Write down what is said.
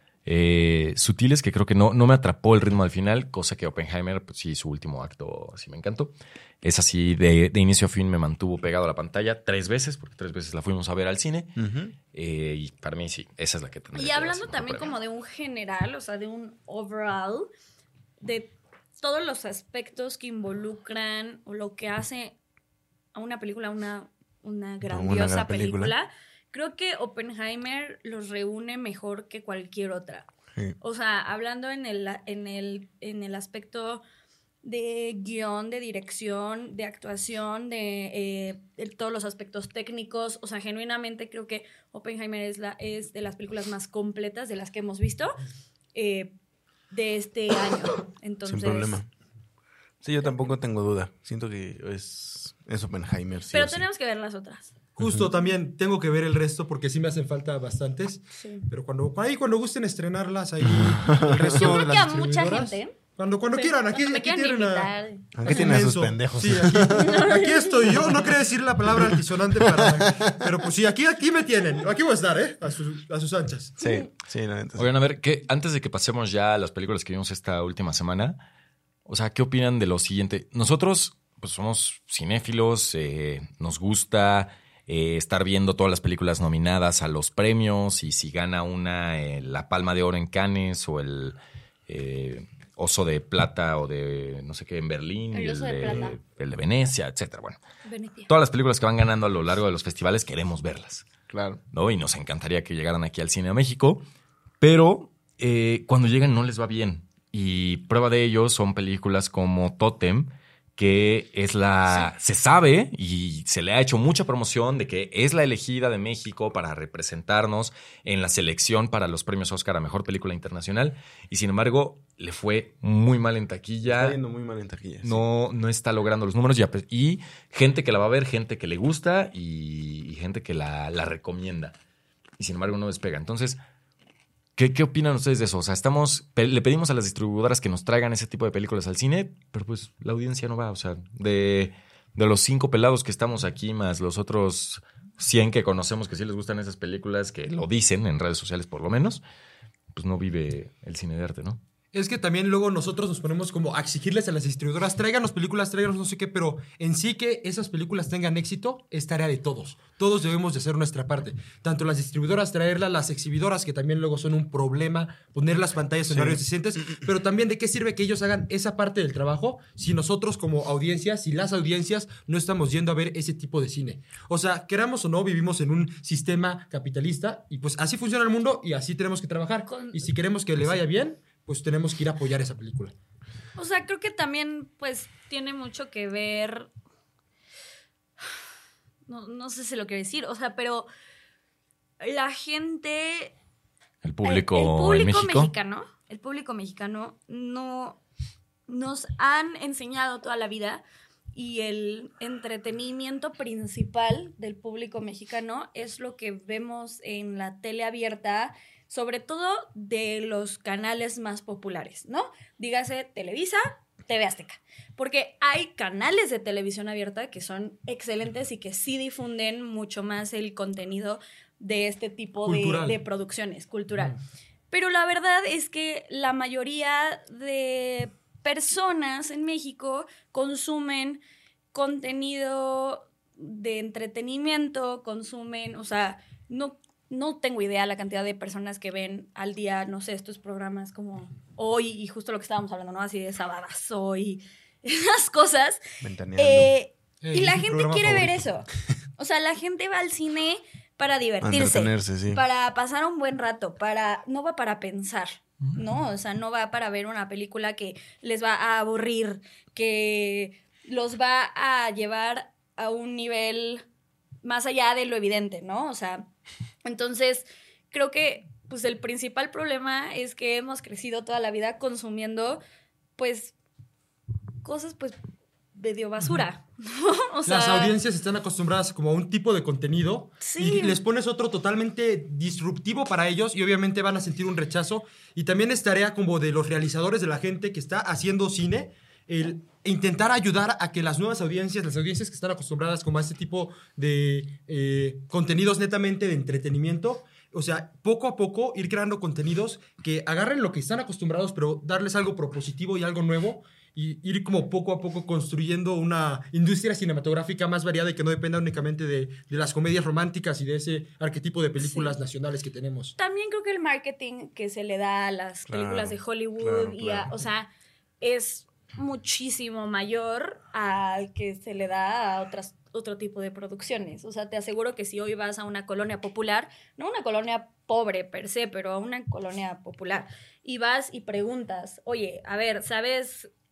eh, sutiles que creo que no, no me atrapó el ritmo al final, cosa que Oppenheimer, pues sí, su último acto sí me encantó. Es así, de, de inicio a fin me mantuvo pegado a la pantalla tres veces, porque tres veces la fuimos a ver al cine. eh, y para mí sí, esa es la que tendría Y que hablando darse mejor también premio. como de un general, o sea, de un overall, de todos los aspectos que involucran o lo que hace a una película una, una grandiosa gran película. película. creo que Oppenheimer los reúne mejor que cualquier otra. Sí. O sea, hablando en el, en el, en el aspecto de guión, de dirección, de actuación, de, eh, de todos los aspectos técnicos. O sea, genuinamente creo que Oppenheimer es, la, es de las películas más completas de las que hemos visto eh, de este año. Entonces, Sin problema. Sí, yo tampoco tengo duda. Siento que es, es Oppenheimer. sí Pero o sí. tenemos que ver las otras. Justo también tengo que ver el resto porque sí me hacen falta bastantes. Sí. Pero cuando, ahí cuando gusten estrenarlas, ahí el resto Yo de creo que las a mucha distribuidoras. gente. Cuando, cuando Sí, quieran, aquí, cuando me aquí quieran tienen a... invitar. Aquí tienen a sus Inmenso. pendejos. Sí, aquí, aquí estoy yo. No quería decir la palabra altisonante para. Pero pues sí, aquí, aquí me tienen. Aquí voy a estar, ¿eh? A sus, a sus anchas. Sí, sí, la neta. sí. Oigan, a ver, ¿qué- antes de que pasemos ya a las películas que vimos esta última semana, o sea, ¿qué opinan de lo siguiente? Nosotros, pues somos cinéfilos, eh, nos gusta eh, estar viendo todas las películas nominadas a los premios y si gana una eh, la Palma de Oro en Cannes o el eh, Oso de Plata o de no sé qué en Berlín, El y Oso de Plata. el de Venecia, etcétera. Bueno, Venecia. todas las películas que van ganando a lo largo de los festivales queremos verlas. Claro. ¿no? Y nos encantaría que llegaran aquí al cine a México, pero eh, cuando llegan no les va bien. Y prueba de ello son películas como Totem, que es la. Se sabe y se le ha hecho mucha promoción de que es la elegida de México para representarnos en la selección para los premios Oscar a mejor película internacional. Y sin embargo, le fue muy mal en taquilla. Está yendo muy mal en taquilla. sí. Ah, No, no está logrando los números. Y, ape- y gente que la va a ver, gente que le gusta y, y gente que la, la recomienda. Y sin embargo no despega. Entonces, ¿qué, qué opinan ustedes de eso? O sea, estamos, pe- le pedimos a las distribuidoras que nos traigan ese tipo de películas al cine, pero pues la audiencia no va. O sea, de, de los cinco pelados que estamos aquí, más los otros 100 que conocemos que sí les gustan esas películas, que lo dicen en redes sociales por lo menos, pues no vive el cine de arte, ¿no? Es que también luego nosotros nos ponemos como a exigirles a las distribuidoras, tráiganos películas, tráiganos no sé qué, pero en sí que esas películas tengan éxito es tarea de todos. Todos debemos de hacer nuestra parte. Tanto las distribuidoras traerlas, las exhibidoras, que también luego son un problema, poner las pantallas en horarios decentes, pero también de qué sirve que ellos hagan esa parte del trabajo si nosotros como audiencia, si las audiencias no estamos yendo a ver ese tipo de cine. O sea, queramos o no, vivimos en un sistema capitalista y pues así funciona el mundo y así tenemos que trabajar. Con- Y si queremos que le vaya bien, pues tenemos que ir a apoyar esa película. O sea, creo que también, pues, tiene mucho que ver. No, no sé si lo quiero decir. O sea, pero la gente El público, el, el público en México. mexicano, el público mexicano no nos han enseñado toda la vida y el entretenimiento principal del público mexicano es lo que vemos en la tele abierta, sobre todo de los canales más populares, ¿no? Dígase Televisa, TV Azteca, porque hay canales de televisión abierta que son excelentes y que sí difunden mucho más el contenido de este tipo de- Cultural. de producciones, cultural. Pero la verdad es que la mayoría de personas en México consumen contenido de entretenimiento, consumen, o sea, no, no tengo idea la cantidad de personas que ven al día, no sé, estos programas como hoy y justo lo que estábamos hablando, ¿no? Así de sabadazo y esas cosas. Ventaneando. Eh, Ey, y la es mi gente programa quiere ver favorito. eso. O sea, la gente va al cine para Para divertirse entretenerse, sí. para pasar un buen rato, para no va para pensar, ¿no? O sea, no va para ver una película que les va a aburrir, que los va a llevar a un nivel más allá de lo evidente, ¿no? O sea, entonces creo que pues el principal problema es que hemos crecido toda la vida consumiendo pues cosas pues medio basura, ¿no? O sea, Las audiencias están acostumbradas como a un tipo de contenido Sí. y les pones otro totalmente disruptivo para ellos y obviamente van a sentir un rechazo. Y también es tarea como de los realizadores, de la gente que está haciendo cine, el intentar ayudar a que las nuevas audiencias, las audiencias que están acostumbradas como a este tipo de eh, contenidos netamente de entretenimiento, o sea, poco a poco ir creando contenidos que agarren lo que están acostumbrados, pero darles algo propositivo y algo nuevo y ir como poco a poco construyendo una industria cinematográfica más variada y que no dependa únicamente de, de las comedias románticas y de ese arquetipo de películas nacionales que tenemos. también creo que el marketing que se le da a las Claro, películas de Hollywood claro, y a- claro. o sea, es muchísimo mayor al que se le da a otras otro tipo de producciones. O sea, te aseguro que si hoy vas a una colonia popular, no una colonia pobre per se, pero a una colonia popular y vas y preguntas, "Oye, a ver, ¿sabes